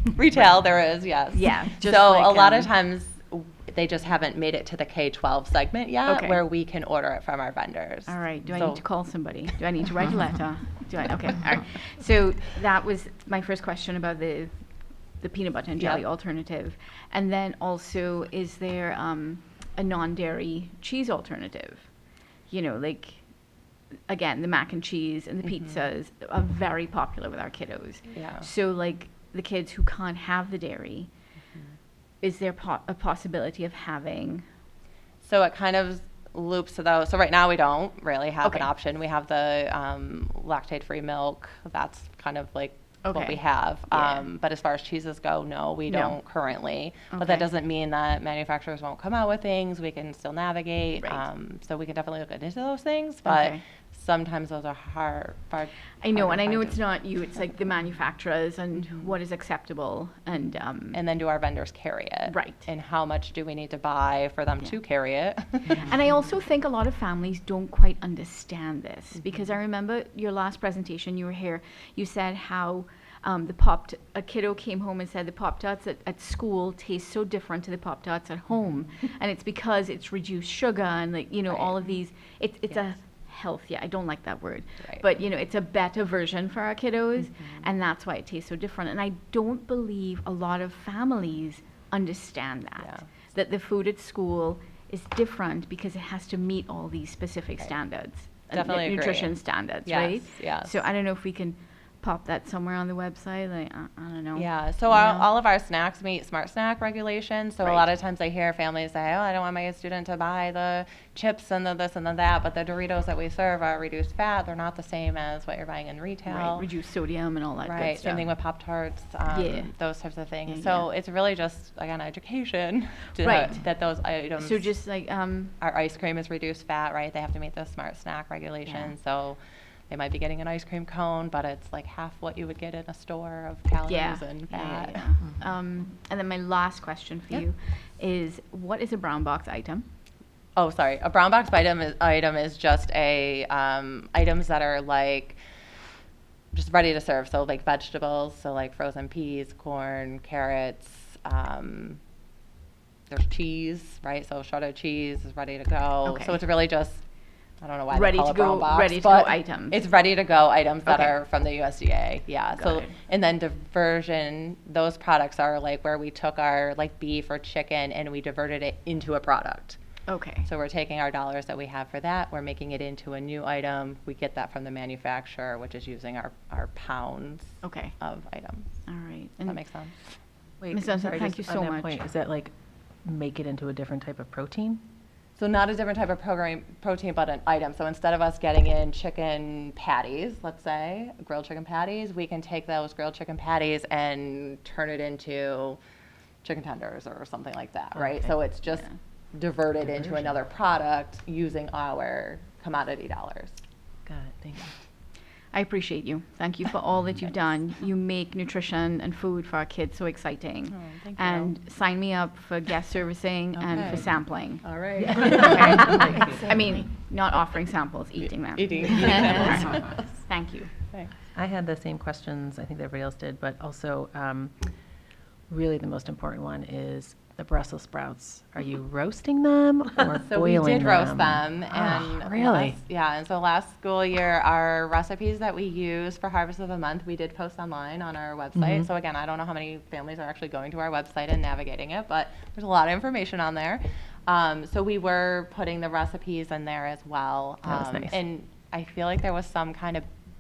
Retail, there is, yes. Yeah, just so a like, lot um, of times w- they just haven't made it to the K 12 segment yet Okay. where we can order it from our vendors. All right. Do I So- need to call somebody? Do I need to write a letter? Do I? Okay. All right. So that was my first question about the the peanut butter and jelly Yep. alternative, and then also is there um, a non-dairy cheese alternative? You know, like again, the mac and cheese and the pizzas are very popular with our kiddos. Mm-hmm. Yeah. So like the kids who can't have the dairy, Mm-hmm. is there po- a possibility of having? So it kind of loops to those. So right now we don't really have Okay. an option. We have the um, lactate free milk. That's kind of like Okay. what we have. Yeah. Um, but as far as cheeses go, no, we No. don't currently. But that Okay. doesn't mean that manufacturers won't come out with things. We can still navigate. Right. Um, so we can definitely look into those things. But Okay. sometimes those are hard. hard I know, hard and to I know find. it's not you, it's like the manufacturers and what is acceptable and, um, And then do our vendors carry it? Right. And how much do we need to buy for them to carry it? and I also think a lot of families don't quite understand this Mm-hmm. because I remember your last presentation, you were here, you said how um, the Pop, a kiddo came home and said the Pop Tarts at, at school taste so different to the Pop Tarts at home. and it's because it's reduced sugar and like, you know, all Mm-hmm. Right. of these, it, it's a health, yeah, I don't like that word. Right. Mm-hmm. But you know, it's a better version for our kiddos, and that's why it tastes so different. And I don't believe a lot of families understand that Yeah. that the food at school is different because it has to meet all these specific standards, uh, nu- Definitely agree. nutrition standards, Yes, right? yes. So I don't know if we can pop that somewhere on the website. Like I, I don't know. Yeah, so you our, know? all of our snacks meet smart snack regulations. So Right. a lot of times I hear families say, "Oh, I don't want my student to buy the chips and the this and the that," but the Doritos that we serve are reduced fat. They're not the same as what you're buying in right, retail. reduce sodium and all that. good Right, stuff. same thing with Pop Tarts, um, Yeah. those types of things. Yeah, so it's really just again education to Right. that those items. So just like um, our ice cream is reduced fat, right? They have to meet the smart snack regulation. So they might be getting an ice cream cone, but it's like half what you would get in a store of calories yeah. and Yeah, yeah, fat. yeah. Um, and then my last question for Yep. you is, what is a brown box item? Oh, sorry. A brown box item is, item is just a um, items that are like just ready to serve. So like vegetables, so like frozen peas, corn, carrots. Um, there's cheese, right? So shredded cheese is ready to go. Okay. So it's really just I don't know why Ready they to call it brown go- box, ready to go but items. It's ready to go items that Okay. are from the USDA. Yeah. Got so it. and then diversion, those products are like where we took our like beef or chicken and we diverted it into a product. Okay. So we're taking our dollars that we have for that, we're making it into a new item. We get that from the manufacturer, which is using our, our pounds Okay. of items. All right. Does And- uh, that make sense? Wait, Ms. I'm Johnson, sorry, thank just you on so that much. point, Is that like, make it into a different type of protein? So not a different type of program, protein, but an item. So instead of us getting in chicken patties, let's say, grilled chicken patties, we can take those grilled chicken patties and turn it into chicken tenders or something like that, right? So it's just diverted into another product using our commodity dollars. Got it, thank you. I appreciate you. Thank you for all that you've done. You make nutrition and food for our kids so exciting. Oh, thank you. and sign me up for guest servicing and for Okay. sampling. All right. I mean, not offering samples, eating them. Eating- All eating right. Thank you. I had the same questions, I think everybody else did, but also, um, really the most important one is the Brussels sprouts. Are you roasting them or boiling them? So we did roast them, and Ah, Really? last- yeah. And so last school year, our recipes that we use for Harvest of the Month, we did post online on our website. Mm-hmm. So again, I don't know how many families are actually going to our website and navigating it, but there's a lot of information on there. Um, so we were putting the recipes in there as well. That was Um, nice. And I feel like there was some kind of